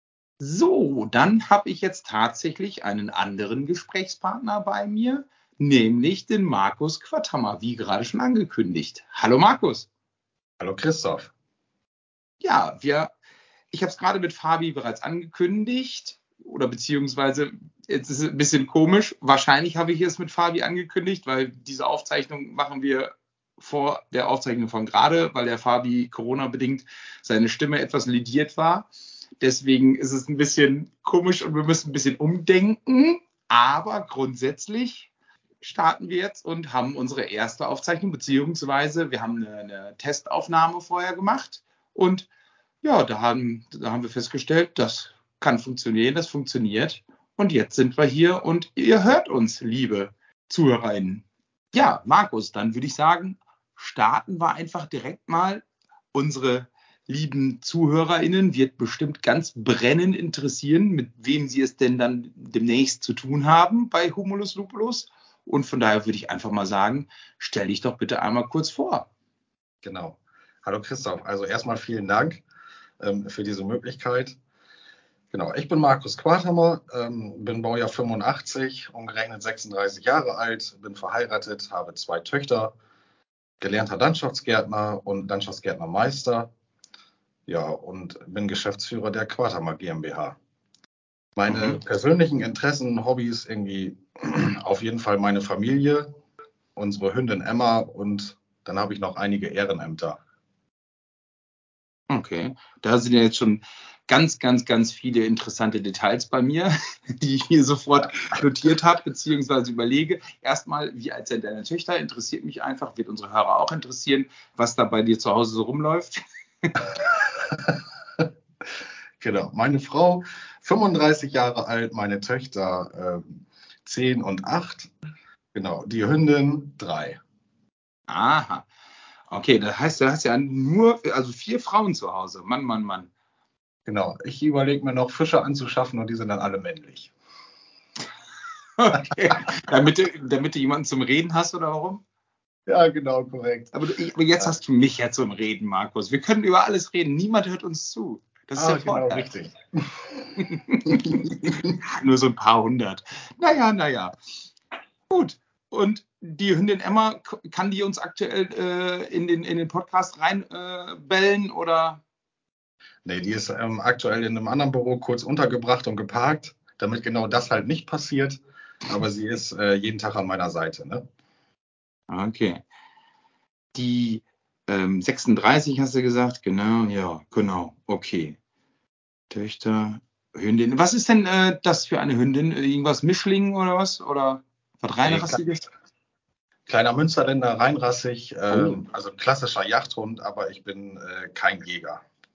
So, dann habe ich jetzt tatsächlich einen anderen Gesprächspartner bei mir, nämlich den Markus Quatthammer, wie gerade schon angekündigt. Hallo Markus. Hallo Christoph. Ja, wir, ich habe es gerade mit Fabi bereits angekündigt oder beziehungsweise jetzt ist es ein bisschen komisch. Wahrscheinlich habe ich es mit Fabi angekündigt, weil diese Aufzeichnung machen wir vor der Aufzeichnung von gerade, weil der Fabi Corona-bedingt seine Stimme etwas lidiert war. Deswegen ist es ein bisschen komisch und wir müssen ein bisschen umdenken. Aber grundsätzlich starten wir jetzt und haben unsere erste Aufzeichnung, beziehungsweise wir haben eine, eine Testaufnahme vorher gemacht. Und ja, da haben, da haben wir festgestellt, das kann funktionieren, das funktioniert. Und jetzt sind wir hier und ihr hört uns, liebe ZuhörerInnen. Ja, Markus, dann würde ich sagen, starten wir einfach direkt mal. Unsere lieben ZuhörerInnen wird bestimmt ganz brennend interessieren, mit wem sie es denn dann demnächst zu tun haben bei Humulus Lupulus. Und von daher würde ich einfach mal sagen, stell dich doch bitte einmal kurz vor. Genau. Hallo Christoph. Also erstmal vielen Dank ähm, für diese Möglichkeit. Genau, ich bin Markus Quathammer, ähm, bin Baujahr 85, umgerechnet 36 Jahre alt, bin verheiratet, habe zwei Töchter, gelernter Landschaftsgärtner und Landschaftsgärtnermeister. Ja, und bin Geschäftsführer der Quathammer GmbH. Meine mhm. persönlichen Interessen, Hobbys irgendwie auf jeden Fall meine Familie, unsere Hündin Emma und dann habe ich noch einige Ehrenämter. Okay, da sind ja jetzt schon ganz, ganz, ganz viele interessante Details bei mir, die ich mir sofort notiert habe, beziehungsweise überlege. Erstmal, wie alt sind deine Töchter? Interessiert mich einfach, wird unsere Hörer auch interessieren, was da bei dir zu Hause so rumläuft. genau, meine Frau, 35 Jahre alt, meine Töchter äh, 10 und 8. Genau, die Hündin 3. Aha. Okay, das heißt, du hast ja nur, also vier Frauen zu Hause. Mann, Mann, Mann. Genau, ich überlege mir noch Fische anzuschaffen und die sind dann alle männlich. Okay, damit, du, damit du jemanden zum Reden hast oder warum? Ja, genau, korrekt. Aber, du, aber jetzt ja. hast du mich ja zum Reden, Markus. Wir können über alles reden. Niemand hört uns zu. Das ist ah, ja genau, richtig. Nur so ein paar hundert. Naja, naja. Gut. Und die Hündin Emma, kann die uns aktuell äh, in, den, in den Podcast reinbellen äh, oder? Nee, die ist ähm, aktuell in einem anderen Büro kurz untergebracht und geparkt, damit genau das halt nicht passiert. Aber sie ist äh, jeden Tag an meiner Seite. Ne? Okay. Die ähm, 36 hast du gesagt, genau, ja, genau, okay. Töchter, Hündin. Was ist denn äh, das für eine Hündin? Irgendwas Mischling oder was? Oder was reinrassiges? Kleiner Münsterländer, reinrassig, äh, oh. also klassischer Jagdhund, aber ich bin äh, kein Jäger.